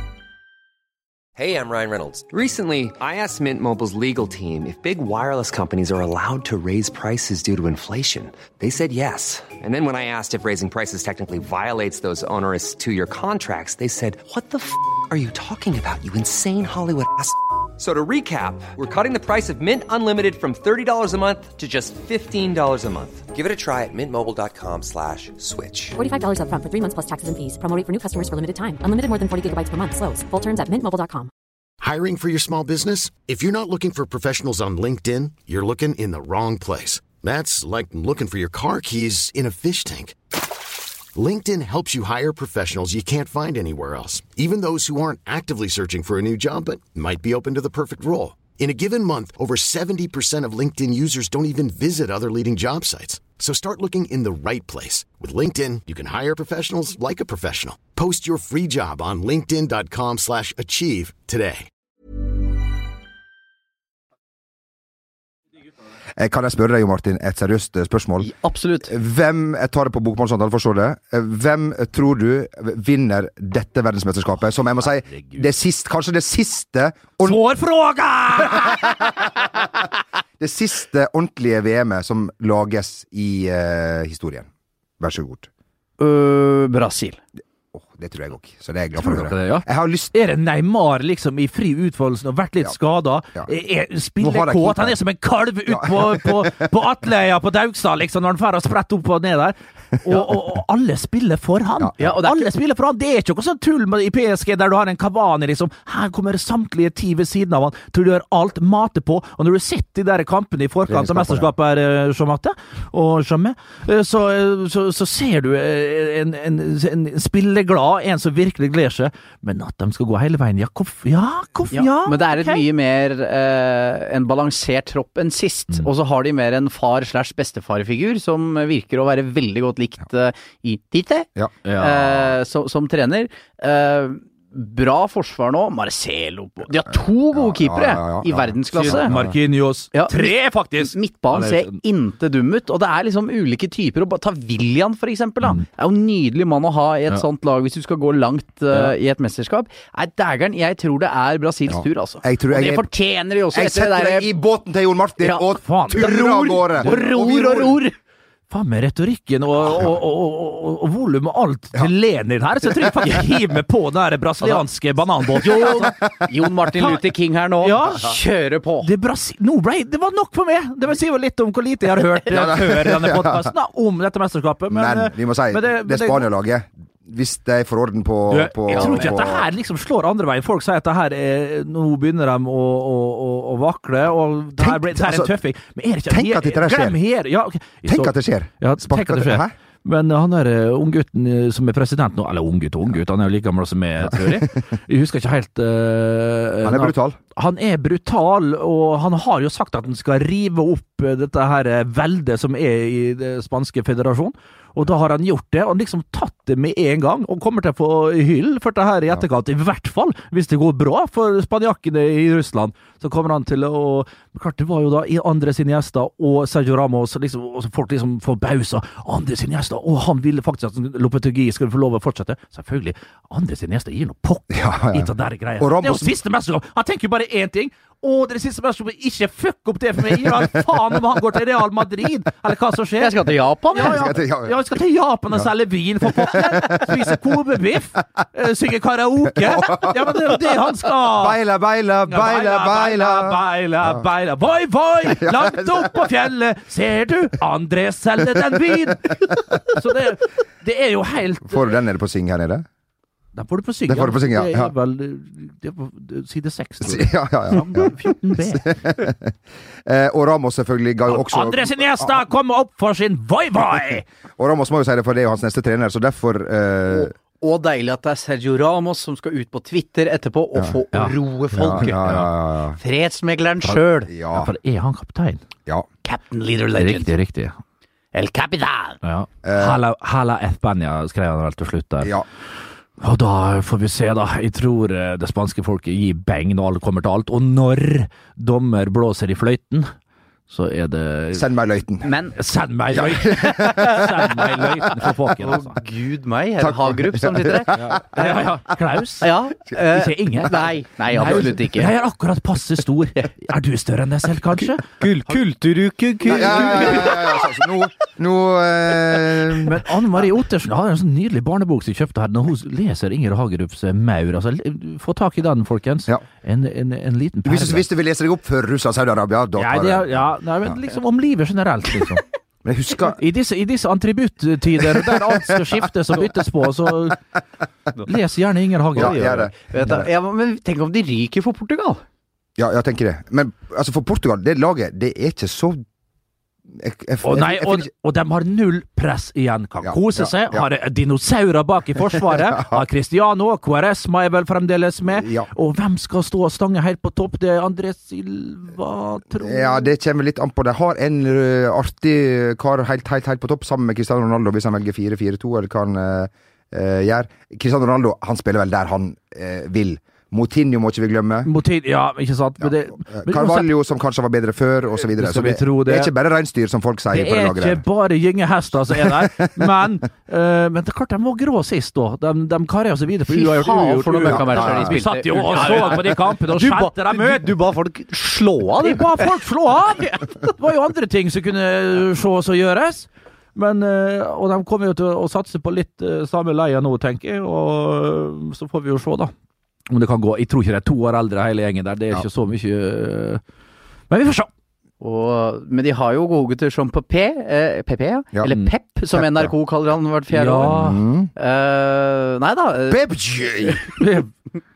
Hey, I'm Ryan Reynolds. Recently, I asked Mint Mobile's legal team if big wireless companies are allowed to raise prices due to inflation. They said yes. And then when I asked if raising prices technically violates those onerous two year contracts, they said, What the f are you talking about, you insane Hollywood ass? f- So to recap, we're cutting the price of Mint Unlimited from $30 a month to just $15 a month. Give it a try at mintmobile.com slash switch. $45 upfront for three months plus taxes and fees. Promo rate for new customers for limited time. Unlimited more than 40 gigabytes per month. Slows. Full terms at mintmobile.com. Hiring for your small business? If you're not looking for professionals on LinkedIn, you're looking in the wrong place. That's like looking for your car keys in a fish tank. LinkedIn helps you hire professionals you can't find anywhere else, even those who aren't actively searching for a new job but might be open to the perfect role. In a given month, over 70% of LinkedIn users don't even visit other leading job sites. So start looking in the right place. With LinkedIn, you can hire professionals like a professional. Post your free job on linkedin.com/achieve slash achieve today. Eh, Kan jeg spørre deg, Jo Martin, et seriøst eh, spørsmål? Absolutt. Hvem jeg tar det på bokmålssamtale, forstår det. eh, Hvem tror du vinner dette verdensmesterskapet? Som jeg må si, det sist, kanskje det siste ordn- Får fråga! det siste ordentlige VM-et som lages i eh, historien. Vær så god. Eh, Øh, Brasil. Åh, det tror jeg òg, så det er jeg glad for å Tror høre. dere det, ja? Jeg har lyst Er det Neymar liksom i fri utfoldelse og vært litt Ja. skada? Ja. Nå har Spiller jeg kåt? keeper. Han er som en kalv ut på, på, på Atleia på Daugstad, liksom, når han drar og spretter opp og ned der. Og, og, og alle spiller for han! Ja, og det er alle spiller for han! Det er ikke noe sånn tull med, i PSG der du har en Kavani, liksom. Her kommer samtlige ti ved siden av han, tror du gjør alt matet på. Og når du sitter i de der kampene i forkant av mesterskapet her, eh, Jean-Matte og Jean-Mé, eh, så, eh, så, så ser du eh, en, en, en spilleglad, en som virkelig gleder seg. Men at de skal gå hele veien, ja, hvorfor? Ja, hvorfor? Ja, Men det er et ok. mye mer eh, en balansert tropp enn sist. Mm. Og så har de mer en far slash bestefarfigur som virker å være veldig godt likt eh, i Tite, Ja. eh, som, som trener. Eh, bra forsvar nå. Marcelo på- De har to gode keepere ja, ja, ja. i verdensklasse. Markinios. Ja. Tre, faktisk! Midtbanen Ja, det ser sånn. er- inte dum ut, og det er liksom ulike typer. Og ba- ta William, for eksempel. Mm. Da. Det er jo en nydelig mann å ha i et sånt lag hvis du skal gå langt eh, i et mesterskap. Nei, dægeren, jeg tror det er Brasils tur, altså. Jeg tror og jeg det er- fortjener de også, Jeg etter det setter derre deg i båten til Jon Martin Ja, og faen. turer av gårde! og vi ror og ror! Faen meg retorikken og, og, og, og, og, og volum og alt til Lenin her, så jeg tror jeg faktisk hiver meg på den der Altså- brasilianske bananbåten. eh, Jon Martin Luther King her nå, Ja. kjøre på! Det, er Brasi- no, Ray, det var nok for meg! Det vil si jo litt om hvor lite jeg har hørt eh, før i denne podkasten om dette mesterskapet. Men, Men eh, vi må si, men det, men Spania-laget Hvis de får orden på, Du, på jeg tror ikke på, at det her liksom slår andre veien. Folk sier at det her er, nå begynner de å, å, å, å vakle, og det her, Tenk- blir, det her er altså, en tøffing. Men er det ikke tenk at dette her skjer. Glem her! Ja, ok. Tenk at det skjer! Ja, tenk at det skjer. Hæ? Men han der eh, unggutten eh, som er president nå, eller unggutt og unggutt, han er jo like gammel som meg, tror jeg. Jeg husker ikke helt eh, Han er brutal. Han er brutal, og han har jo sagt at han skal rive opp eh, dette her eh, veldet som er i det spanske federasjon. Og da har han gjort det, og han liksom tatt det med en gang, og kommer til å få hyll for dette her i etterkant. I hvert fall hvis det går bra for spanjakkene i Russland. Så kommer han til å Men Klart det var jo da i andre sine gjester og Sergio Ramos, og liksom, og så folk liksom forbausa. Andre sine gjester! Og han ville faktisk at Lopetegi skulle få lov å fortsette. Selvfølgelig. Andre sine gjester gir noe pokker Ja, ja. i det der greia. Og Ramos- Det er jo siste mesterskap. Han tenker jo bare én ting. Å, det er det siste mesterskapet. Ikke fuck opp det for meg! Gi meg faen om han går til Real Madrid, eller hva som skjer. Jeg skal til Japan, Ja, jeg. ja. skal til- ja, ja. ja, vi skal til Japan og selge vin, for pokker! Spise kobebiff! eh, Synge karaoke! Ja, men det er jo det han skal! Beila, beila, beila, beila. beila, beila. Voi, voi! Langt opp på fjellet ser du André selge den vin! Så det, det er jo helt Får du den nede på syng her nede? Den får du på synge. Den får du på synge, ja. Det Ja. er vel det er på side 6, tror jeg. Ja, ja, ja. Framgang 14b. Eh, og Ramos selvfølgelig ga jo også André sin gjester kommer opp for sin voi-voi! Og Ramos må jo si det, for det er jo hans neste trener, så derfor eh, Og deilig at det er Sergio Ramos som skal ut på Twitter etterpå og få roe folket. Ja, ja, ja. Fredsmegleren sjøl. Oh, Ja. For er han kaptein? ja. Captain Leader Legend. riktig. El Capitan. Ja. Hala, Hala Espania skrev han vel til slutt ja. der. ja. Og da får vi se, da. Jeg tror eh, det spanske folket gir beng når alt kommer til alt. Og når dommer blåser i fløyten, så er det Send meg løyten. Men Send meg løyten! Send meg løyten for folket, å altså. gud meg, er det Hagerup som sitter der? Ja, ja. Klaus? Ja. eh, Ikke Inge? Nei, nei, absolutt ikke. Jeg er akkurat passe stor. Er du større enn deg selv, kanskje? Kulturuke, Ja, ja, ja, ja, ja, ja. Så, så nå, nå eh, Men Anne Marie Ottersen har en sånn nydelig barnebok som jeg kjøpte her. Når hun leser Inger Hagerups eh, Maur altså, l- Få tak i den, folkens. Ja. En, en, en liten perle. hvis, du- hvis du vil lese deg opp for Russland Saudi-Arabia, da Nei, tar det, er- det. ja, nei, men liksom om livet generelt, liksom. Men jeg husker I disse, i disse antributtider der alt skal skiftes og byttes på, så les gjerne Inger Ja, Hagerup. jeg er det. Vet du, ja, men tenk om de ryker for Portugal? Ja, jeg tenker det. Men altså, for Portugal, det laget, det er ikke så jeg, jeg, Og, nei, jeg- jeg og, finner ikke- og de har null press igjen. Kan Ja, kose ja, seg. ja. Har eh, dinosaurer bak i forsvaret. Har Cristiano Cuaresma er vel fremdeles med. Ja. Og hvem skal stå og stange helt på topp? Det er André Silva, tror jeg. Ja, det kommer litt an på. De har en ø, artig eh, kar helt, helt, helt på topp, sammen med Cristiano Ronaldo, hvis han velger 4-4-2, eller hva han ø, ø, gjør. Cristiano Ronaldo han spiller vel der han ø, vil. Moutinho må ikke vi glemme. Motin, ja, ikke sant? Men det, Eh, men uansett, Carvalho, som kanskje var bedre før, osv. Det skal Så vi det, tro det er det. ikke bare reinsdyr, som folk sier. det på det er laget ikke der. bare gyngehester som er der, men, eh, men det er klart de var grå sist, da. De, de karrer seg videre på Fy uavgjort. faen, uavgjort, for noen uavgjort. møkkamatcher de Vi spilte. satt jo og så på de kampene og Du ba- skjelte dem ut! Du ba folk slå av, De du. ba folk slå av! Det var jo andre ting som kunne ses og gjøres. Men, eh, og de kommer jo til å satse på litt eh, samme leia nå, tenker jeg. Og eh, så får vi jo se, da. Om det kan gå. Jeg tror ikke de er to år eldre, hele gjengen der. Det er ikke så mye eh, Men vi får se. Og, men de har jo gode gutter som Pepe, eh, Pepe ja. Ja. eller Pep, som Pep, NRK kaller han hvert fjerde Ja. år. Mm. Eh, nei da. eh, Pep G!